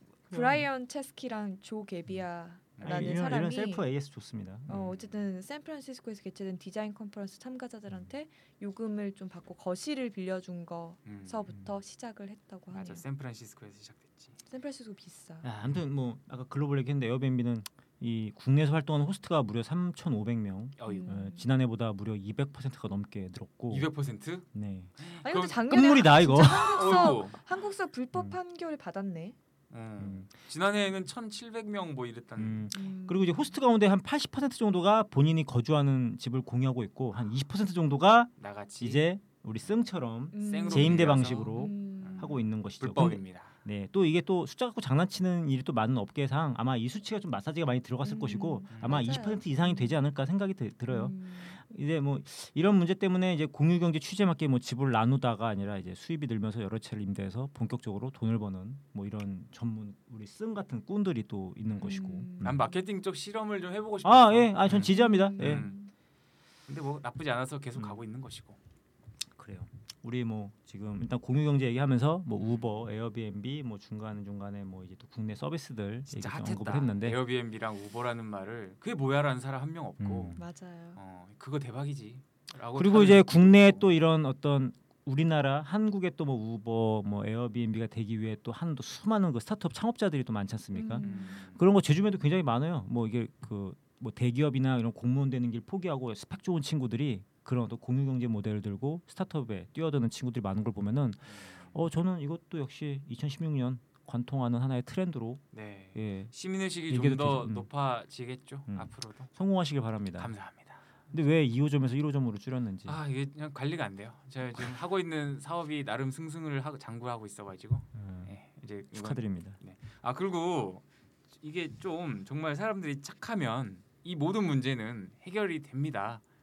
브라이언 체스키랑 조 아니, 게비아라는 이런, 이런 사람이 셀프 AS 좋습니다. 어, 어쨌든 샌프란시스코에서 개최된 디자인 컨퍼런스 참가자들한테 음. 요금을 좀 받고 거실을 빌려준 음. 거서부터 시작을 했다고 하네요. 맞아. 샌프란시스코에서 시작됐지. 샌프란시스코 비싸. 아, 아무튼 뭐 아까 글로벌 얘기했는데 에어비앤비는 이 국내에서 활동하는 호스트가 무려 3,500명, 어이. 음. 어, 지난해보다 무려 200%가 넘게 늘었고, 음. 200%? 네, 아니 그럼 근데 작년에 끝물이 나 이거. 한국서 어이구. 한국서 불법 음. 판결을 받았네. 음. 음, 지난해에는 1,700명 뭐 이랬다는. 음. 음. 그리고 이제 호스트 가운데 한 80% 정도가 본인이 거주하는 집을 공유하고 있고, 한 20% 정도가 나같이 이제 우리 쌩처럼 음. 생으로 재임대 밀려서 방식으로 음. 하고 있는 것이죠. 근데- 불법입니다. 네, 또 이게 또 숫자 갖고 장난치는 일이 또 많은 업계상 아마 이 수치가 좀 마사지가 많이 들어갔을 음, 것이고 음. 아마 맞아요. 20% 이상이 되지 않을까 생각이 들- 들어요. 음. 이제 뭐 이런 문제 때문에 이제 공유경제 취재 맞게 뭐 집을 나누다가 아니라 이제 수입이 늘면서 여러 채를 임대해서 본격적으로 돈을 버는 뭐 이런 전문 우리 쓴 같은 꾼들이 또 있는 것이고. 음. 난 마케팅 쪽 실험을 좀 해보고 싶어. 아 예, 아 전 지지합니다. 음. 예, 음. 근데 뭐 나쁘지 않아서 음. 계속 가고 있는 것이고. 그래요. 우리 뭐 지금 일단 공유경제 얘기하면서 뭐 우버, 에어비앤비 뭐 중간 중간에 뭐 이제 또 국내 서비스들 얘기 진짜 좀 핫했다. 언급을 했는데 에어비앤비랑 우버라는 말을 그게 뭐야라는 사람 한 명 없고. 음. 맞아요. 어 그거 대박이지. 라고 그리고 뭐 다들 이제 듣고. 국내에 또 이런 어떤 우리나라 한국의 또 뭐 우버, 뭐 에어비앤비가 되기 위해 또 한 또 수많은 그 스타트업 창업자들이 또 많지 않습니까? 음. 음. 그런 거 제주면도 굉장히 많아요. 뭐 이게 그 뭐 대기업이나 이런 공무원 되는 길 포기하고 스펙 좋은 친구들이 그런 어떤 공유 경제 모델을 들고 스타트업에 뛰어드는 친구들이 많은 걸 보면은 어 저는 이것도 역시 2016년 관통하는 하나의 트렌드로 네. 예 시민 의식이 얘기도 좀 더 되죠. 음. 높아지겠죠. 음. 네. 앞으로도. 성공하시길 바랍니다. 감사합니다. 근데 왜 2호점에서 1호점으로 줄였는지 아 이게 그냥 관리가 안 돼요. 제가 지금 하고 있는 사업이 나름 승승을 하고 장구하고 있어가지고 예, 예, 이제 이건- 축하드립니다. 아 그리고 이게 좀 정말 사람들이 착하면 이 모든 문제는 해결이 됩니다.